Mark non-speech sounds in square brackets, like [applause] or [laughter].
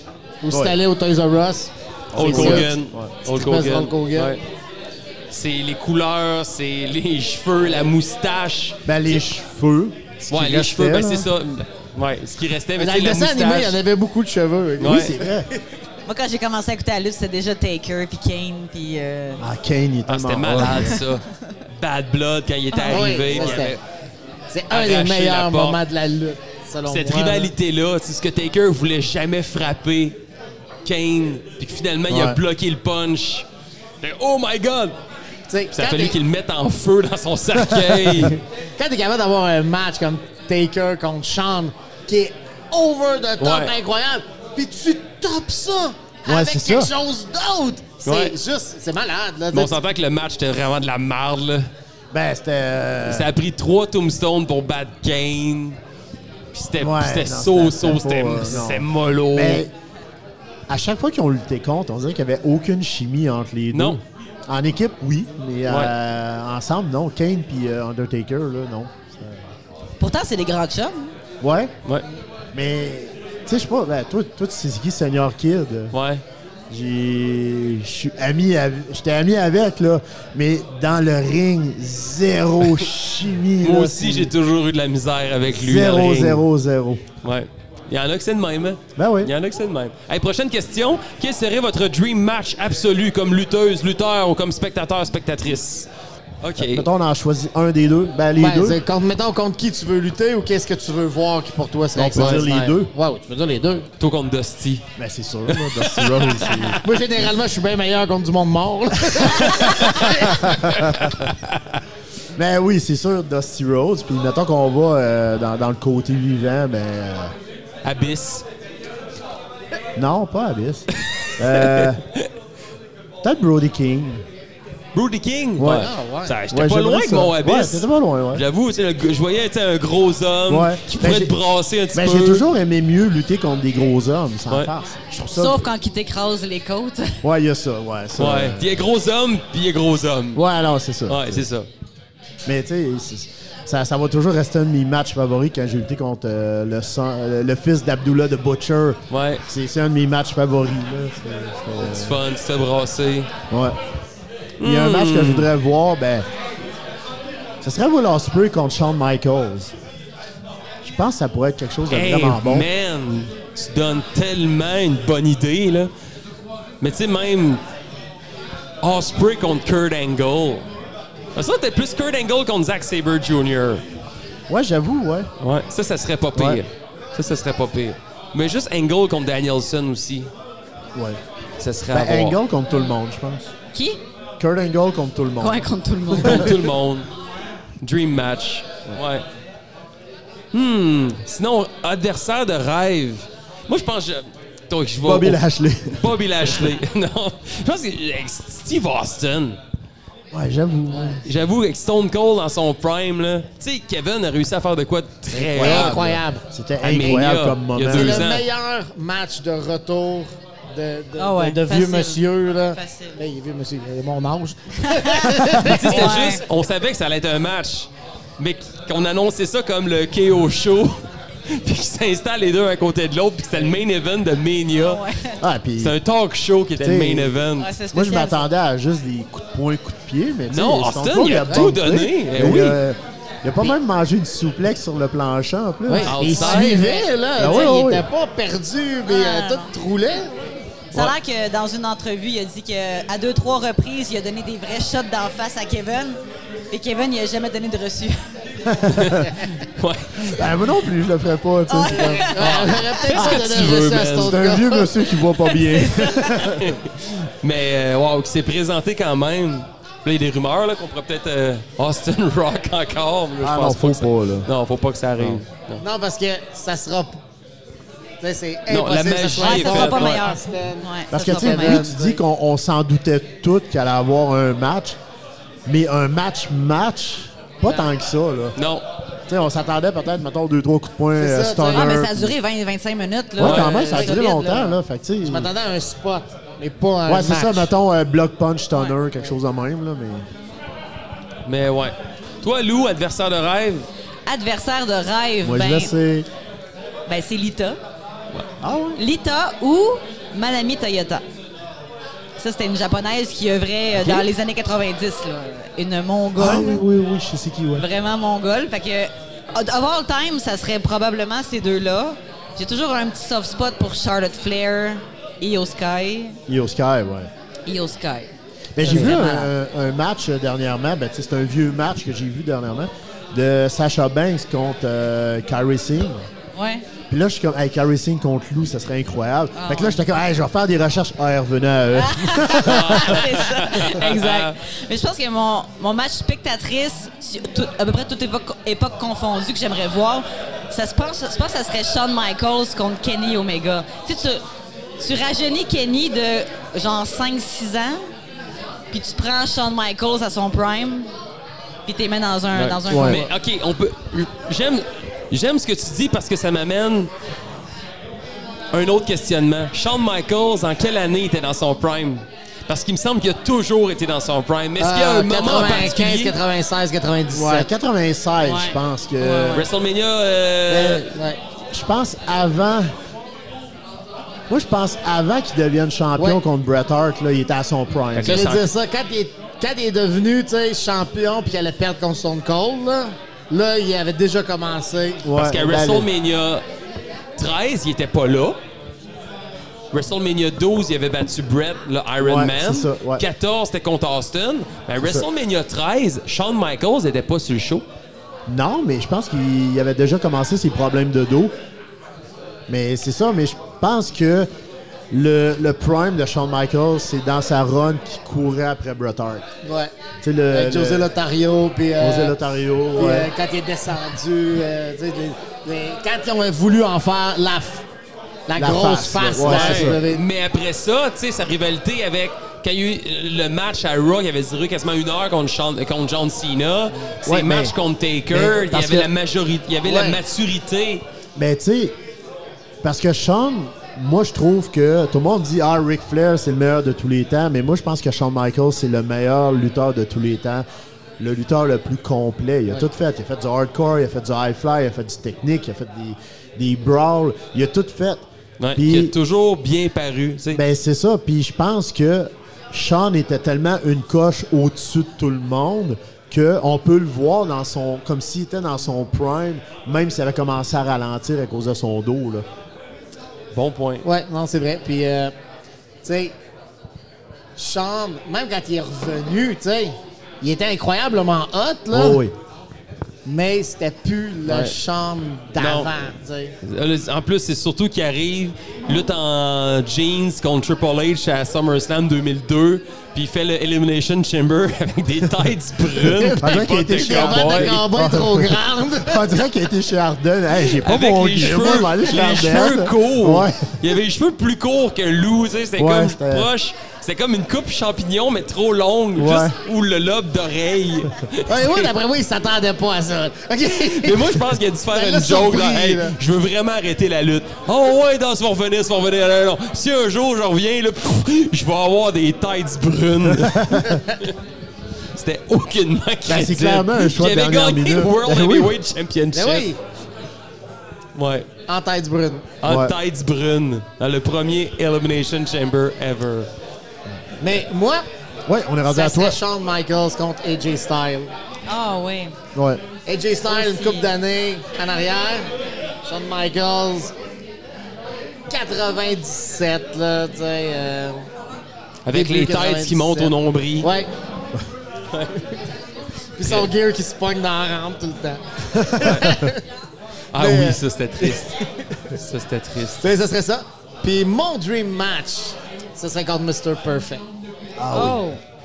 ou si Ouais. t'allais au Toys R Us, Hulk c'est ça, Hogan. tu passes Hulk Hogan. Ouais. C'est les couleurs, c'est les [laughs] cheveux, la moustache. Ben, les cheveux. ce qui Ouais, les restait, cheveux, ben là. c'est ça. Ouais, ce qui restait, mais Dans c'est le la dessin moustache. animé, il y en avait beaucoup de cheveux. Ouais. Oui, c'est vrai. Moi, quand j'ai commencé à écouter la lutte, c'était déjà Taker, puis Kane, puis... euh, Ah, Kane, il est Ah, c'était tellement hot. malade, ça. Bad Blood, quand il était Ah, ouais, arrivé. ça, puis il c'était- avait- C'est un des Arracher la meilleurs porte. moments de la lutte, selon Cette moi. là. rivalité-là, c'est ce que Taker voulait jamais frapper Kane, puis que finalement, il a Ouais. bloqué le punch. Fait, oh my God! Tu sais, Puis Ça a Quand fallu t'es- qu'il le mette en feu dans son [laughs] cercueil. quand t'es capable d'avoir un match comme Taker contre Shawn, qui est over the top, Ouais. incroyable, puis tu topes ça Ouais, avec c'est quelque ça. chose d'autre, c'est Ouais. juste, c'est malade. Là, Mais on Tu sais, s'entend que le match était vraiment de la marde, là. Ben, c'était. euh, Ça a pris trois tombstones pour battre Kane. Puis c'était Ouais, c'était non, so, c'était so, pas, c'était euh, non. c'était mollo. Mais ben, à chaque fois qu'ils ont lutté contre, on dirait qu'il n'y avait aucune chimie entre les deux. Non. En équipe, oui, mais euh, ensemble, non. Kane puis euh, Undertaker, là, non. Pourtant, c'est des grands chums. Ouais, Ouais, mais tu sais, je sais pas, ben, toi, toi, tu sais c'est qui, Senior Kid? ouais. J'ai- je suis ami av- J'étais ami avec, là, mais dans le ring, [laughs] zéro chimie. Moi là, aussi, c'est j'ai toujours eu de la misère avec lui. dans le Zéro, ring. zéro, zéro. Ouais. Il y en a que c'est de même. hein. Ben oui. Il y en a que c'est de même. Hey, prochaine question. Quel serait votre dream match absolu comme lutteuse, lutteur ou comme spectateur, spectatrice? OK. Euh, Mettons, on en choisit un des deux. Ben, les Ben, deux. c'est contre- mettons contre qui tu veux lutter ou qu'est-ce que tu veux voir qui pour toi serait On peut dire les extraordinaire. deux. Ouais, ouais, tu peux dire les deux. Toi contre Dusty. Ben, c'est sûr, là, Dusty Rhodes, c'est- [laughs] Moi, généralement, je suis bien meilleur contre du monde mort. là. Ben oui, c'est sûr, Dusty Rhodes. Puis mettons qu'on va euh, dans, dans le côté vivant, ben. euh, Abyss. non, pas Abyss. [laughs] Euh, Peut-être Brody King. Brody King. Ouais. Ah, ouais. Ça, J'étais Ouais, pas j'aimerais loin avec ça. mon Ouais, Abyss. c'était pas loin, ouais. J'avoue, tu sais, le gars- je voyais tu sais, un gros homme Ouais. qui Ben, pourrait j'ai- te brasser un petit Ben, peu. j'ai toujours aimé mieux lutter contre des gros hommes, sans Ouais. farce. Je trouve ça. Sauf quand ils t'écrasent les côtes. [laughs] Ouais, il y a ça, ouais. Ça, Ouais. euh, Il est gros homme, puis il est gros homme. Ouais, alors c'est ça. Ouais, c'est ça. Mais tu sais, c'est- ça, ça va toujours rester un de mes matchs favoris quand j'ai lutté contre euh, le, sang- euh, le fils d'Abdullah de Butcher. Ouais. C'est c'est un de mes matchs favoris. Là. C'est- C'est c'est- fun, c'est brasser. Ouais. Il y Hmm. a un match que je voudrais voir, ben. Ce serait Will Ospreay contre Shawn Michaels. Je pense que ça pourrait être quelque chose de Hey, vraiment bon. man, tu donnes tellement une bonne idée, là. Mais tu sais, même Osprey contre Kurt Angle. Ça, c'était plus Kurt Angle contre Zack Sabre Jr. Ouais, j'avoue, ouais. Ouais. Ça, ça serait pas pire. Ouais. Ça, ça serait pas pire. Mais juste Angle contre Danielson aussi, Ouais. ça serait à Ben, voir. [laughs] Angle contre tout le monde, je pense. Qui? Kurt Angle contre tout le monde. Ouais, contre tout le monde. Contre tout le monde. Dream match. Ouais. Hmm. Sinon, adversaire de rêve. Moi, je pense que... je- Donc, je vais Bobby au- Lashley. Bobby Lashley. [laughs] non. Je pense que euh, Steve Austin. Ouais, j'avoue. ouais. J'avoue, avec Stone Cold dans son prime, là. Tu sais, Kevin a réussi à faire de quoi de très Incroyable. rare. C'était Ah, mais il incroyable y a- comme il y moment. a deux Le ans. meilleur match de retour de, de, Ah ouais, de- de vieux facile. monsieur. Là. Facile. Là, il est vieux monsieur, il est mon âge. Tu sais, C'était Ouais. juste, on savait que ça allait être un match, mais qu'on annonçait ça comme le KO Show, [laughs] puis qu'ils s'installent les deux à côté de l'autre, puis que c'était le main event de Mania. Ouais. Ah, puis, C'est un talk show qui était le T'sais, main event. [laughs] Ouais, c'est moi, je spécial, m'attendais à juste des coups de poing, coups de pied, mais tu sais, Non, ils sont Austin, pas il a de tout bonne donné, clé. eh Mais, oui. euh, il a pas même mangé du souplex sur le plancher, en plus. Ouais, il outside. suivait, là. Ah tu sais, ouais, il ouais, était pas perdu, mais Ah, euh, tout roulait. Ça a l'air que dans une entrevue, il a dit qu'à deux, trois reprises, il a donné des vrais shots d'en face à Kevin. Et Kevin, il a jamais donné de reçu. [laughs] [laughs] Ouais. Ben, moi non plus, je le ferais pas, tu sais. c'est comme- On aurait peut-être pas que donné tu veux, ça à man? cet C'est autre un gars. vieux monsieur qui voit pas bien. Mais, euh, wow, qui s'est présenté quand même. Là, il y a des rumeurs là, qu'on pourrait peut-être euh, Austin [laughs] Rock encore. mais je Ah pense non, faut que ça- pas, là. Non, faut pas que ça arrive. Non. Non, parce que ça sera. p- Là, c'est Non, la impossible que ça magie soit est Ouais, ça sera faite, pas ouais. meilleur. Austin. Ouais, Parce que, ça tu sera sais, pas lui, meilleur. tu dis qu'on on s'en doutait tout qu'elle allait avoir un match, mais un match-match, pas tant que ça, là. Non. Tu sais, on s'attendait peut-être, mettons, deux, trois coups de poing, C'est euh, ça, stunner. Ah, mais ça a duré 20-25 minutes. Là, Ouais, quand même, Euh, ça a duré solide, longtemps, là. là. Fait que, tu sais, Je m'attendais à un spot, mais pas un. Ouais, c'est match. ça, mettons, euh, block punch, stunner, quelque chose de même, là, mais... Mais ouais. Toi, Lou, adversaire de rêve, Adversaire de rêve, Moi, je ben, laisse... c'est- ben, c'est Lita. Ah ouais? Lita ou Manami Toyota. Ça, c'était une japonaise qui œuvrait euh, dans les années 90. Là. Une mongole. Ah oui, oui, oui, je sais qui, ouais. vraiment mongole. Fait que, of all time, ça serait probablement ces deux-là. J'ai toujours un petit soft spot pour Charlotte Flair, Io Sky. Yo Sky, ouais. Io Sky. Ben, Ça, j'ai c'est vu un, malade. un- un match euh, dernièrement, ben, tu sais, c'est un vieux match que j'ai vu dernièrement, de Sasha Banks contre euh, Kairi Singh. Ouais. Puis là, je suis comme, hey, Kairi Singh contre Lou, ça serait incroyable. Ah, fait que là, j'étais comme, hey, je vais faire des recherches. Ah, elle revenait à [laughs] eux. c'est ça. Exact. Mais je pense que mon, mon match spectatrice, sur tout- à peu près toute époque, époque confondue que j'aimerais voir, ça se pense, je pense que ça serait Shawn Michaels contre Kenny Omega. Tu sais, tu, tu rajeunis Kenny de genre 5-6 ans, puis tu prends Shawn Michaels à son prime, puis t'es mets dans un, Ouais. dans un Ouais. combat. Mais ben, ok, on peut. J'aime, j'aime ce que tu dis parce que ça m'amène un autre questionnement. Shawn Michaels, en quelle année était dans son prime Parce qu'il me semble qu'il a toujours été dans son prime. Mais est-ce qu'il y a un Ah, moment en 95, particulier 96, 97. Ouais, 96, Ouais. je pense que... WrestleMania. euh, Euh, Ouais. Je pense avant... Moi, je pense avant qu'il devienne champion Ouais. contre Bret Hart, là, il était à son prime. que- J'allais Ça, ça- dire ça. Quand il est, quand il est devenu tu sais, champion puis qu'il allait perdre contre Stone Cold, là, là, il avait déjà commencé. parce Ouais, qu'à ben, WrestleMania 13, il était pas là. WrestleMania 12, il avait battu Brett, le Iron Ouais, Man. c'est ça, ouais. 14, c'était contre Austin. Mais WrestleMania 13, Shawn Michaels n'était pas sur le show. Non, mais je pense qu'il avait déjà commencé ses problèmes de dos. Mais c'est ça, mais je pense que le, le prime de Shawn Michaels, c'est dans sa run qui courait après Bret Hart. Ouais. Tu sais, le, Avec José euh, le- Lotario. Puis, euh, José Lotario, puis, euh, ouais. quand il est descendu, euh, tu sais, les- les- quand ils ont voulu en faire la, f- la, La grosse face, face, ouais, de la c'est ça. WWE. Mais après ça, tu sais, sa rivalité avec. Quand il y a eu euh, le match à Raw, il avait duré quasiment une heure contre, Shawn- euh, contre John Cena. Ses Ouais, matchs mais- contre Taker, mais il y parce avait, que- la, majorité, il y avait la Ouais. maturité. Mais Ben, tu sais, parce que Shawn, moi je trouve que tout le monde dit Ah, Ric Flair, c'est le meilleur de tous les temps, mais moi je pense que Shawn Michaels, c'est le meilleur lutteur de tous les temps. Le lutteur le plus complet. Il a tout fait. Il a fait du hardcore, il a fait du high fly, il a fait du technique, il a fait des, des brawls. Il a tout fait. Ouais, Puis- qui a toujours bien paru. tu sais. ben c'est ça. Puis je pense que Sean était tellement une coche au-dessus de tout le monde que on peut le voir dans son comme s'il était dans son prime, même s'il avait commencé à ralentir à cause de son dos là. Bon point. Ouais, non, c'est vrai. Puis, euh, tu sais, Sean, Ah. même quand il est revenu, tu sais, il était incroyablement hot, là. Oh oui. mais c'était plus le Ouais. chambre d'avant. tu sais. Euh, En plus, c'est surtout qu'il arrive, lutte en jeans contre Triple H à SummerSlam 2002, puis il fait le Elimination Chamber [laughs] avec des têtes [laughs] brunes. On dirait qu'il a été des chez bottes de Avant cowboy. de cowboy [laughs] trop grande. On dirait qu'il a été chez Arden. Hey, j'ai pas Avec mon les gear, cheveux, moi, je vais aller chez les Arden. cheveux courts. Ouais. Il avait les cheveux plus courts que Lou, tu sais, c'était Ouais, comme c'était- proche. C'était comme une coupe champignon, mais trop longue, Ouais. juste où le lobe d'oreille. [laughs] Ouais, ouais, d'après moi, il s'attendait pas à ça. OK? Mais moi, je pense qu'il a dû faire Ça Ben une l'a joke. surpris, dans, hey, là. je veux vraiment arrêter la lutte. Oh ouais, dans ce va revenir, ce va revenir. Non, non, non. Si un jour je reviens, là, pff, je vais avoir des têtes [laughs] brunes. C'était aucunement crédible. Ben, c'est clairement un choix Puis de Il avait dernière gagné le minute. World Ben oui. Heavyweight Championship. Mais oui, Ouais. en tête brune. En Ouais. têtes brunes. Dans le premier Elimination Chamber ever. Mais moi, Ouais, on est rendu ça à toi. serait Shawn Michaels contre AJ Styles. Ah ouais. Ouais. AJ Styles, une Aussi. couple d'années en arrière. Shawn Michaels, 97, là, tu sais. euh, Avec début les têtes qui montent au 97. nombril. [laughs] Ouais. Puis son gear qui se pogne dans la rampe tout le temps. Ah Ben, Mais- oui, ça c'était [laughs] triste. ça c'était triste. Tu sais, ce serait ça. Puis mon dream match, ce serait contre Mr. Perfect. Ah Oh.